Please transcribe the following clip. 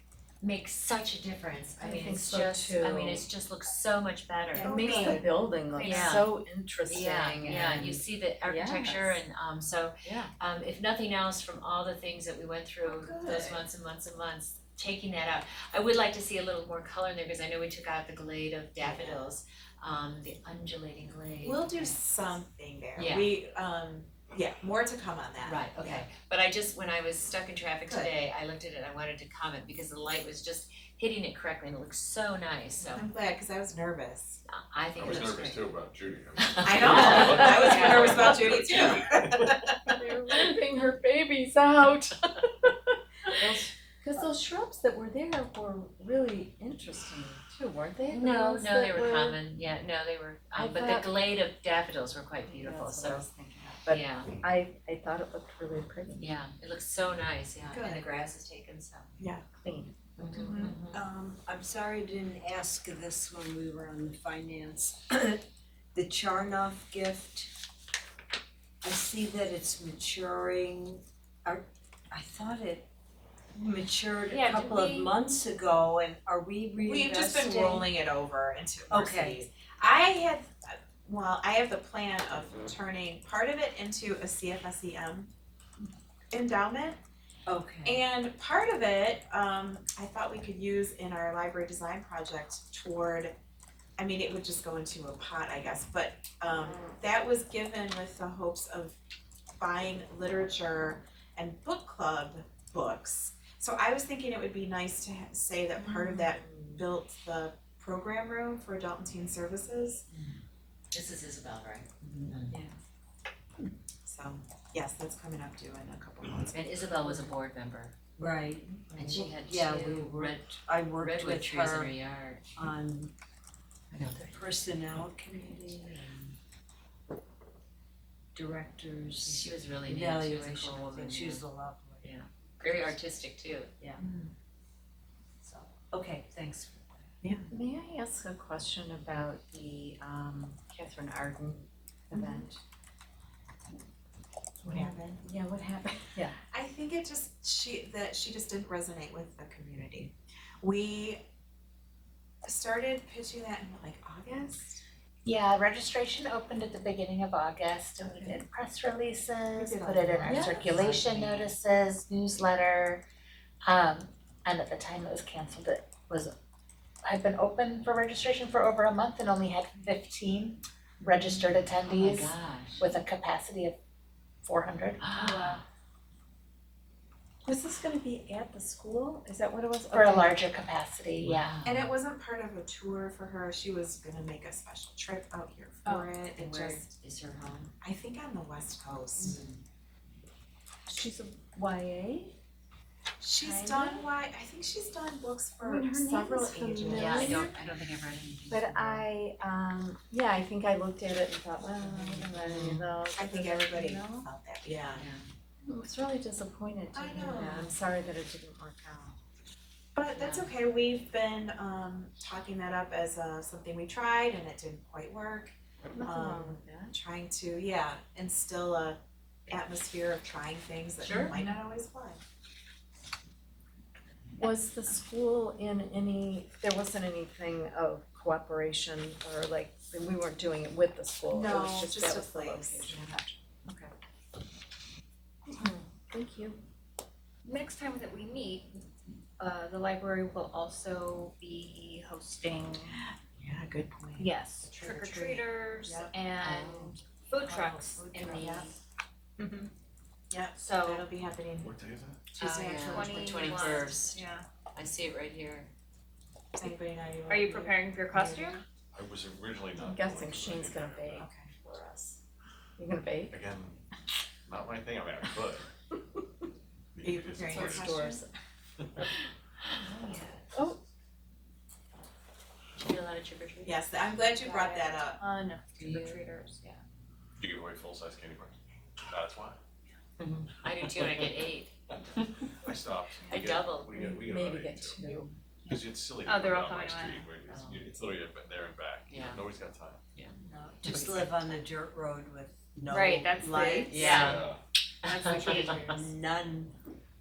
makes such a difference. I I mean, think it's so just, I mean, too. it's just looks so much better. It makes the building look Yeah. so interesting Yeah, yeah, you and- see the architecture Yes. and um so Yeah. um if nothing else from all the things that we went through Oh, those good. months and months and months, taking that out. I would like to see a little more color in there because I know we took out the glade of daffodils, um the undulating glade. We'll do something there. Yeah. We, um, yeah, more to come on that. Right, okay, but I just, when I was stuck in traffic Good. today, I looked at it, I wanted to comment because the light was just hitting it correctly and it looked so nice, so Mm-hmm. I'm glad, cause I was nervous. I think I it looks was great. nervous too about Judy. I know, I was Yeah. nervous about Judy too. They're ripping her babies out. Cause those shrubs that were there were really interesting too, weren't they? The No, ones no, they that were common, yeah, no, they were, I um, but thought- Oh, the glade of daffodils were quite beautiful, That's what I so, was thinking of. But yeah, I, I thought it looked really pretty, yeah, it looks so nice, yeah, and the Good. grass is taken, so. clean. Mm-hmm. Mhm. Um, I'm sorry I didn't ask this when we were on the finance. The Charnoff gift, I see that it's maturing. Are, I thought it matured Yeah, a did couple of we- months ago and are we reinvesting? We've just been rolling it over into Okay. Mercedes. I had, well, I have the plan of turning part of it into a CFSEM E endowment. Okay, And part of it, um, I thought we could use in our library design project toward, I mean, it would just go into a pot, I guess, but, um, that was given with the hopes of buying literature and book club books. So I was thinking it would be nice to ha- say that part of that built the program room for adult and teen services, This is Isabel, right? so, yes, that's coming up due in a couple months. And Isabel was a board member, right. and she had Yeah, we two red, worked, I worked redwood with trees in her her yard. on I know, personnel committee and directors she was really neat, she was a evaluation, cool woman, and she yeah. was a lovely, very artistic too. so, okay, thanks for that. May I ask a question about the um Catherine Arden event? What hap- Kevin? Yeah, what happened? I think it just she that she just didn't resonate with the community. We started pitching that in like August. Yeah, registration opened at the beginning of August and we did press releases, We did put it in all our that. circulation notices, newsletter. Um, and at the time it was canceled, it was, had been open for registration for over a month and only had fifteen registered Oh my attendees gosh. with a capacity of four hundred. Was this gonna be at the school? Is that what it was? For a Okay. larger capacity, yeah. Wow. Oh. And it wasn't part of a tour for her. She was gonna make a special trip out here for Oh, it. It And where just is her home? I think on the west coast. Mm. She's a YA? She's Kinda. done why I think she's done books for I mean, her name several is ages. familiar. Yeah, I don't, I don't think I've read anything. But from her. I, um, yeah, I think I looked at it and thought, well, I don't know, you know. I think everybody You know? felt that, yeah. I was really disappointed to I hear know. that. I'm sorry that it didn't work out. But that's okay, we've been um talking that up as uh something we tried and it didn't quite work. Nothing wrong Um, with that. trying to, yeah, instill a atmosphere of trying things that Sure. might not always fly. Was the school in any, there wasn't anything of cooperation or like, we weren't doing it with the school, it No, was just just that a was the place. location. Okay. Thank you. next time that we meet, uh, the library will also be hosting, Yeah, good point. yes, trick Trick or or treaters Yep. and food Oh, trucks food in truck, the. yeah. Mhm. Yep. So, uh, That'll be happening What day is that? Tuesday, Oh, yeah. October twenty. Twenty-first. Yeah, I see it right here. anybody know you wanna are you do? preparing for your costume? I was originally not. I'm guessing going to Shane's make gonna that, bake. Okay, for us. You're gonna bake? but Again, not my thing, I mean, I could. Are you Because it's preparing like- your costume? Oh. Do you do a lot of trick or treating? Yes, I'm glad you brought that up. On Do you? trick or treaters, yeah. You give away full-size candy bars. That's why. I do too, and I get eight. I stopped. I We get- doubled. We get, we get Maybe about eight get too. two. Because it's silly to Oh, put they're it all on my coming street, where it's, Oh. it's literally a- there and back. Yeah. Nobody's got time. No, just live on a dirt road with no Right, that's the- lights, uh, Yeah. That's the key. none.